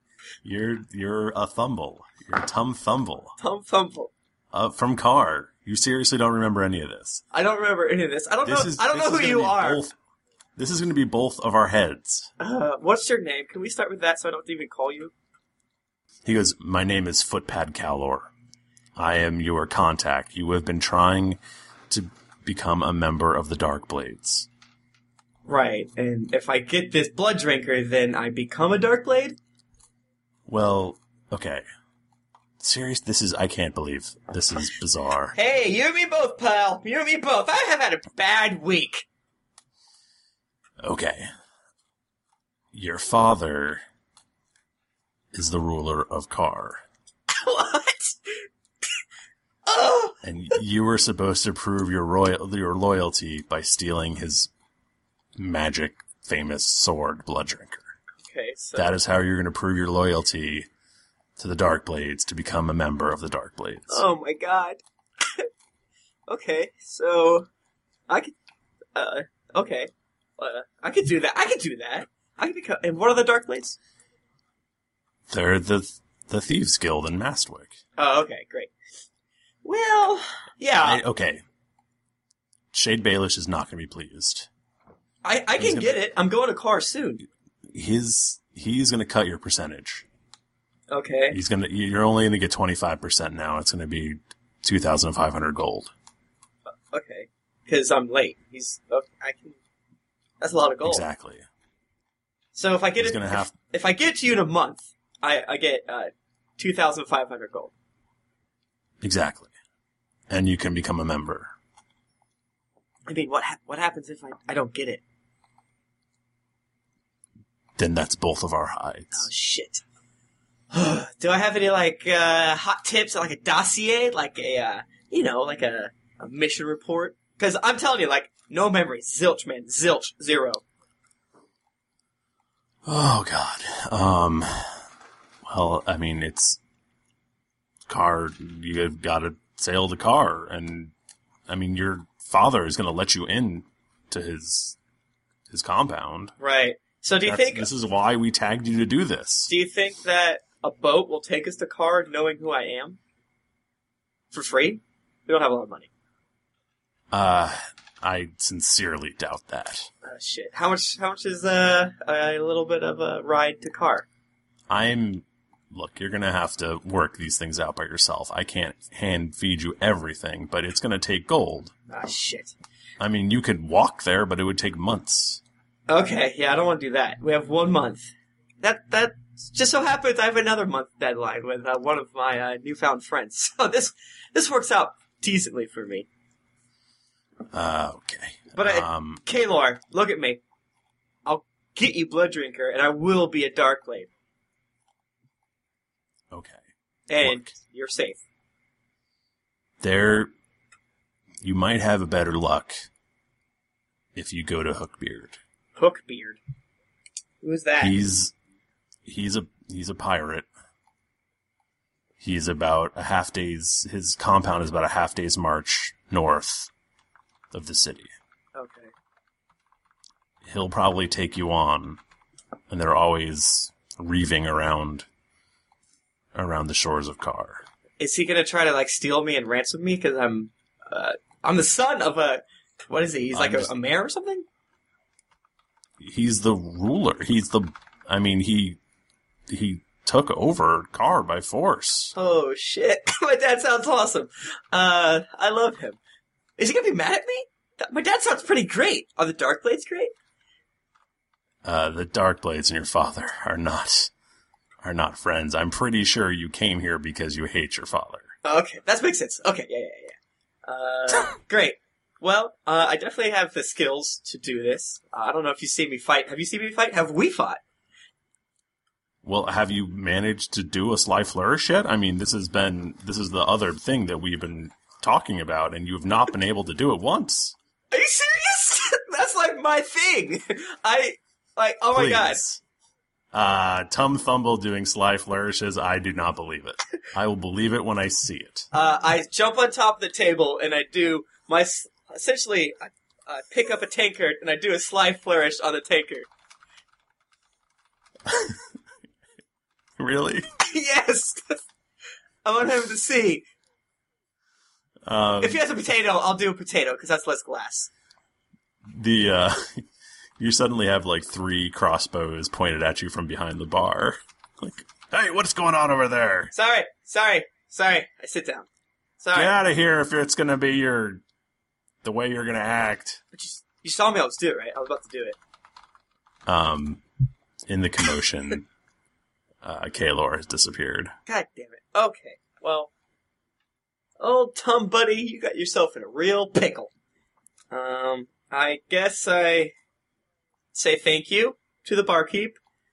you're you're a Thumble. You're Tom Thumble Tom Thumble. uh, from Car. You seriously don't remember any of this. I don't remember any of this. I don't This know. is- I don't this know is who gonna you be are. both- This is going to be both of our heads. Uh, what's your name? Can we start with that so I don't even call you? He goes, My name is Footpad Calor. I am your contact. You have been trying to become a member of the Dark Blades. Right, and if I get this blood drinker, then I become a dark blade. Well, okay. Serious? This is, I can't believe. This is bizarre. Hey, you and me both, pal. You and me both. I have had a bad week. Okay. Your father is the ruler of Kar. what? and you were supposed to prove your royal your loyalty by stealing his magic famous sword blood drinker. Okay, so That is how you're going to prove your loyalty to the Dark Blades to become a member of the Dark Blades. Oh my god. okay, so I could. Uh, okay, uh, I could do that. I could do that. I could become. And what are the dark blades? They're the the Thieves Guild in Mastwick. Oh, okay, great. Well, yeah, I- okay. Shade Baelish is not going to be pleased. I, I can gonna- get it. I'm going to car soon. His he's going to cut your percentage. Okay. He's going to you're only going to get 25% now. It's going to be 2500 gold. Okay, because I'm late. He's. Okay, I can. That's a lot of gold. Exactly. So if I get He's it, gonna if, have- if I get to you in a month, I, I get uh, two thousand five hundred gold. Exactly. And you can become a member. I mean, what hap what happens if I, I don't get it? Then that's both of our hides. Oh shit! Do I have any like uh, hot tips, like a dossier, like a uh, you know, like a, a mission report? Because I'm telling you, like no memory, zilch, man, zilch, zero. Oh God. Um. Well, I mean, it's car. You've got to sail the car, and I mean, your father is going to let you in to his his compound. Right. So do you That's- think this is why we tagged you to do this? do you think that a boat will take us to Card, knowing who I am, for free? We don't have a lot of money. Uh, I sincerely doubt that. Uh, shit. How much? How much is uh, a little bit of a ride to car? I'm. Look, you're going to have to work these things out by yourself. I can't hand feed you everything, but it's going to take gold. Ah, shit. I mean, you could walk there, but it would take months. Okay, yeah, I don't want to do that. We have one month. That that just so happens I have another month deadline with uh, one of my uh, newfound friends. So this this works out decently for me. Uh, okay. But I, Um, Kalor, look at me. I'll get you blood drinker, and I will be a dark blade. Okay. And you're safe. There, you might have a better luck if you go to Hookbeard. Hook beard. Who's that? He's he's a he's a pirate. He's about a half day's his compound is about a half day's march north of the city. Okay. He'll probably take you on, and they're always reaving around around the shores of Car. Is he gonna try to like steal me and ransom me? Because I'm, uh, I'm the son of a. What is he? He's like I'm a, just- a mayor or something. He's the ruler. He's the I mean he he took over Car by force. Oh shit! My dad sounds awesome. Uh, I love him. Is he gonna be mad at me? Th- My dad sounds pretty great. Are the dark blades great? Uh, the Darkblades and your father are not are not friends. I'm pretty sure you came here because you hate your father. Oh, Okay, that makes sense. Okay, yeah, yeah, yeah. Uh, great. Well, uh, I definitely have the skills to do this. Uh, I don't know if you've seen me fight. Have you seen me fight? Have we fought? Well, have you managed to do a sly flourish yet? I mean, this has been this is the other thing that we've been talking about, and you have not been able to do it once. Are you serious? That's like my thing. I like. Oh my god. Please. Uh, Tum Thumble doing sly flourishes. I do not believe it. I will believe it when I see it. Uh, I jump on top of the table and I do my s- essentially. I, I pick up a tankard and I do a sly flourish on the tankard. Really? yes. I want him to see. Um, if he has a potato, I'll do a potato because that's less glass. the uh, you suddenly have like three crossbows pointed at you from behind the bar. Hey, what's going on over there? Sorry, sorry, sorry. I sit down. Sorry. Get out of here if it's gonna be your the way you're gonna act. You saw me. I was do it right. I was about to do it. Um, in the commotion, uh, Kalor has disappeared. God damn it. Okay. Well, old Tom buddy, you got yourself in a real pickle. Um, I guess I say thank you to the barkeep.